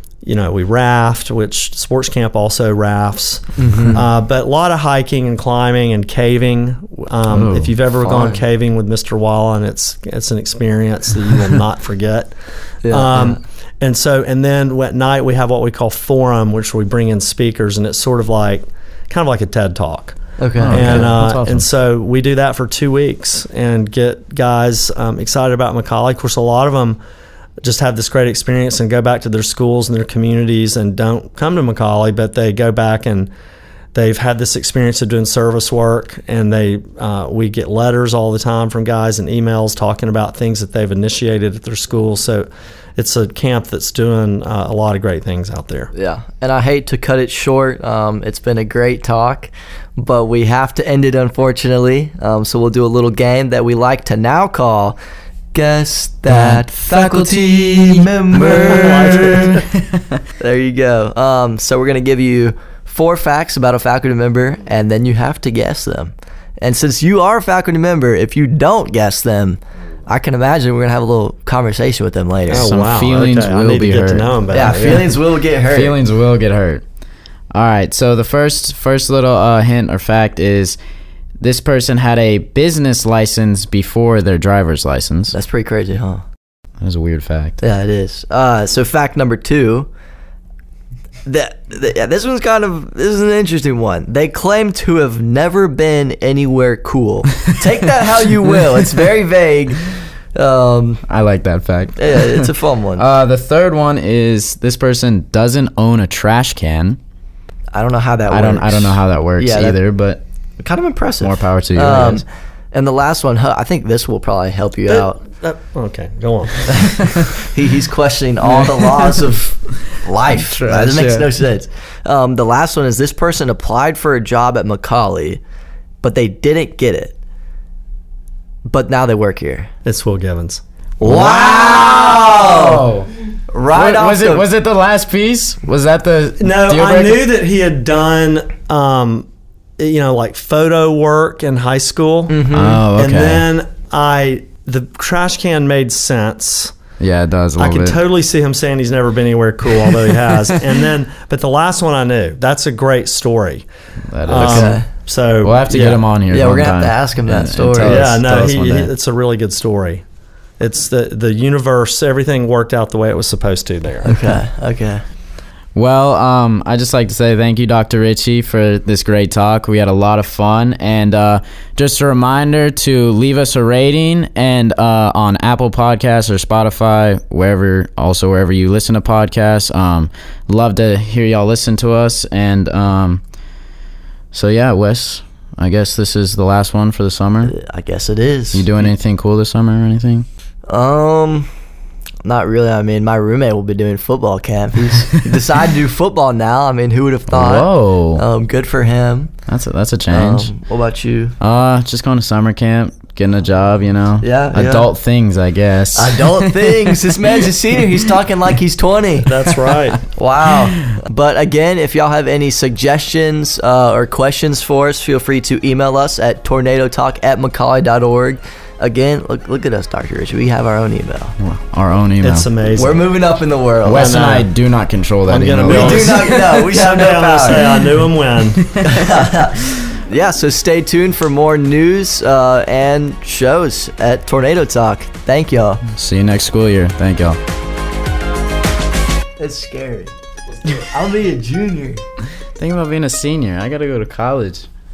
you know, we raft, which sports camp also rafts. Mm-hmm. Uh, but a lot of hiking and climbing and caving. Um, Oh, Ooh, if you've ever fun. gone caving with Mr. Wallen, it's it's an experience that you will not forget. Yeah, um, And so, and then at night we have what we call forum, which we bring in speakers, and it's sort of like, kind of like a TED talk. okay. And, uh, That's awesome. and so we do that for two weeks and get guys um, excited about Macaulay. Of course, a lot of them just have this great experience and go back to their schools and their communities and don't come to Macaulay, but they go back and they've had this experience of doing service work. And they uh, we get letters all the time from guys and emails talking about things that they've initiated at their school. So it's a camp that's doing uh, a lot of great things out there. Yeah, and I hate to cut it short. Um, it's been a great talk, but we have to end it unfortunately. Um, so we'll do a little game that we like to now call Guess That Faculty Member. there you go. Um, so we're going to give you four facts about a faculty member, and then you have to guess them. And since you are a faculty member, if you don't guess them, I can imagine we're going to have a little conversation with them later. Oh, Some feelings I will need be to get to hurt. know 'em better. yeah, feelings will get hurt. Feelings will get hurt. All right. So the first first little uh, hint or fact is this person had a business license before their driver's license. That's pretty crazy, huh? That was a weird fact. Yeah, it is. Uh, so fact number two. That, that- yeah, this one's kind of this is an interesting one. They claim to have never been anywhere cool. Take that how you will. It's very vague. Um, I like that fact. yeah, it's a fun one. Uh, the third one is this person doesn't own a trash can. I don't know how that. I don't. works. I don't know how that works Yeah, that- either. but Kind of impressive. more power to you. I Um, guess. and the last one, huh, I think this will probably help you out. Uh, okay, go on. He, he's questioning all the laws of life. Trash, that makes yeah. no sense. Um, the last one is this person applied for a job at Macaulay, but they didn't get it. But now they work here. It's Will Givens. Wow! Oh, Right off was the it? Was it the last piece? Was that the No, deal I breaker? knew that he had done, um, you know, like photo work in high school, Oh, okay. and then I the trash can made sense. yeah, it does a I little can bit. totally see him saying he's never been anywhere cool, although he has. And then, but the last one I knew. That's a great story. That is- Um, Okay. So We'll have to yeah. get him on here. Yeah, we're one gonna have time. to ask him that And- and story. tell us- Yeah, tell no, us he, one he- day. it's a really good story. It's the the universe. Everything worked out the way it was supposed to there. Okay, okay. Well, um, I just like to say thank you, Dr. Ritchie, for this great talk. We had a lot of fun, and uh, just a reminder to leave us a rating and uh, on Apple Podcasts or Spotify, wherever, also wherever you listen to podcasts. Um, love to hear y'all listen to us, and um, so yeah, Wes, I guess this is the last one for the summer. I guess it is. You doing anything cool this summer or anything? Um, not really. I mean, my roommate will be doing football camp. He's decided to do football now. I mean, who would have thought? Whoa, Um, good for him. that's a, that's a Um, change. what about you? Uh, just going to summer camp, getting a job, you know. Yeah, yeah. Adult things, I guess. Adult things. This man's a senior. He's talking like he's 20. That's right. Wow. But again, if y'all have any suggestions uh, or questions for us, feel free to email us at tornadotalk at macaulay.org. Again, look look at us, Dr. Rich. We have our own email. Our own email. It's amazing. We're moving up in the world. Uh, Wes and I I know. do not control that I'm gonna email. be we honest. do not know. We have no Someday I'm gonna say power. I knew him when. Yeah, so stay tuned for more news uh, and shows at Tornado Talk. Thank y'all. See you next school year. Thank y'all. That's scary. I'll be a junior. Think about being a senior. I gotta go to college.